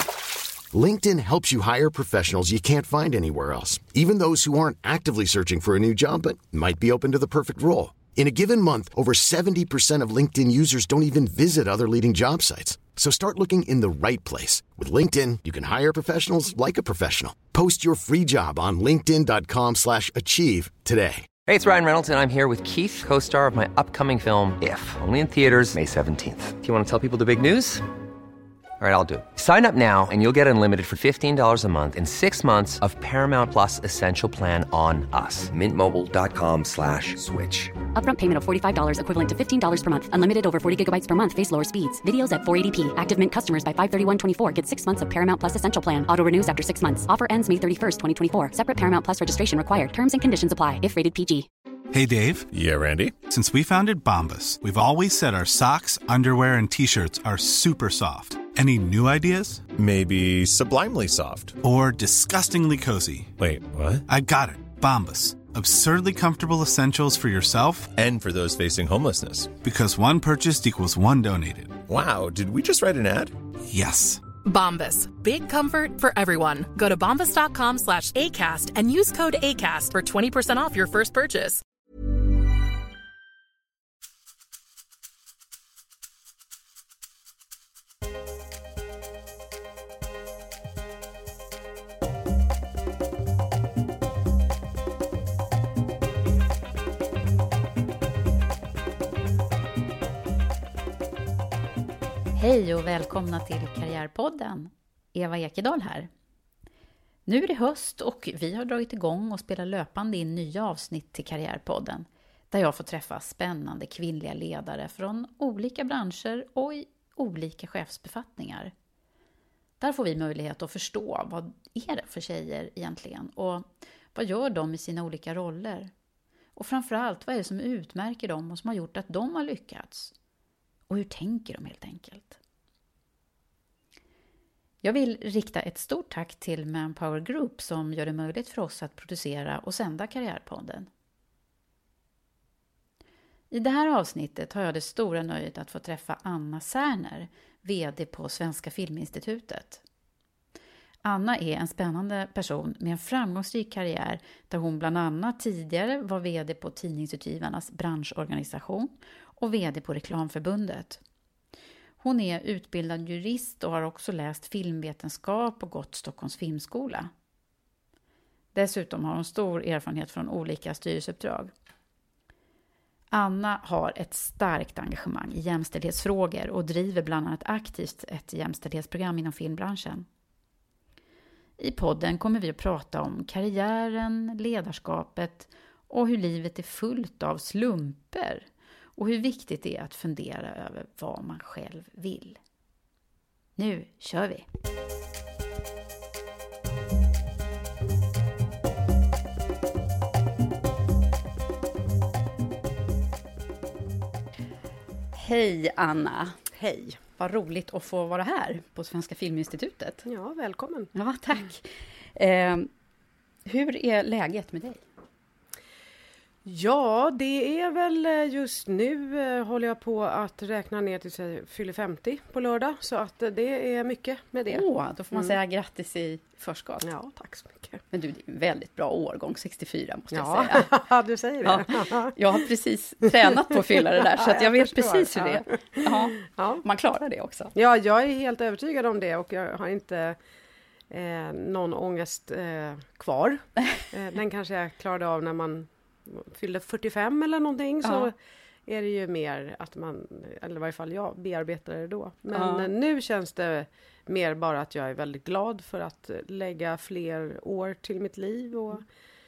LinkedIn helps you hire professionals you can't find anywhere else, even those who aren't actively searching for a new job but might be open to the perfect role. In a given month, over 70% of LinkedIn users don't even visit other leading job sites. So start looking in the right place. With LinkedIn, you can hire professionals like a professional. Post your free job on linkedin.com slash achieve today. Hey, it's Ryan Reynolds, and I'm here with Keith, co-star of my upcoming film, If, only in theaters May 17th. Do you want to tell people the big news? All right, I'll do it. Sign up now and you'll get unlimited for $15 a month in six months of Paramount Plus Essential Plan on us. Mintmobile.com slash switch. Upfront payment of $45 equivalent to $15 per month. Unlimited over 40 gigabytes per month. Face lower speeds. Videos at 480p. Active Mint customers by 531.24 get six months of Paramount Plus Essential Plan. Auto renews after six months. Offer ends May 31st, 2024. Separate Paramount Plus registration required. Terms and conditions apply if rated PG. Hey, Dave. Yeah, Randy. Since we founded Bombus, we've always said our socks, underwear, and T-shirts are super soft. Any new ideas? Maybe sublimely soft. Or disgustingly cozy? Wait, what? I got it. Bombas. Absurdly comfortable essentials for yourself And for those facing homelessness. because one purchased equals one donated. Wow, did we just write an ad? Yes. Bombas. Big comfort for everyone. Go to bombas.com slash ACAST and use code ACAST for 20% off your first purchase. Hej och välkomna till Karriärpodden. Eva Ekedal här. Nu är det höst och vi har dragit igång och spelar löpande in nya avsnitt till Karriärpodden där jag får träffa spännande kvinnliga ledare från olika branscher och i olika chefsbefattningar. Där får vi möjlighet att förstå vad är det för tjejer egentligen och vad gör de i sina olika roller? Och framförallt, vad är det som utmärker dem och som har gjort att de har lyckats? Och hur tänker de helt enkelt? Jag vill rikta ett stort tack till Manpower Group som gör det möjligt för oss att producera och sända Karriärpodden. I det här avsnittet har jag det stora nöjet att få träffa Anna Särner, VD på Svenska Filminstitutet. Anna är en spännande person med en framgångsrik karriär där hon bland annat tidigare var VD på Tidningsutgivarnas branschorganisation och VD på Reklamförbundet. Hon är utbildad jurist och har också läst filmvetenskap och gått Stockholms filmskola. Dessutom har hon stor erfarenhet från olika styrelseuppdrag. Anna har ett starkt engagemang i jämställdhetsfrågor och driver bland annat aktivt ett jämställdhetsprogram inom filmbranschen. I podden kommer vi att prata om karriären, ledarskapet och hur livet är fullt av slumper och hur viktigt det är att fundera över vad man själv vill. Nu kör vi! Hej Anna! Hej! Vad roligt att få vara här på Svenska Filminstitutet. Ja, välkommen. Ja, tack. Eh, hur är läget med dig? Ja, det är väl eh, just nu eh, håller jag på att räkna ner tills jag fyller 50 på lördag. Så att eh, det är mycket med det. Åh, då får man säga grattis i förskott. Ja, tack så mycket. Men du, det är en väldigt bra årgång, 64 måste jag Ja, säga. du säger det. Ja, jag har precis tränat på att fylla det där, så att jag vet förstår, precis hur ja. det är. Ja, Ja. man klarar det också. Ja, jag är helt övertygad om det och jag har inte eh, någon ångest eh, kvar. Eh, den kanske jag klarade av när man fyllde 45 eller någonting. Så Ja. är det ju mer att man, eller i varje fall jag, bearbetade det då. Men Ja. nu känns det mer bara att jag är väldigt glad för att lägga fler år till mitt liv. Och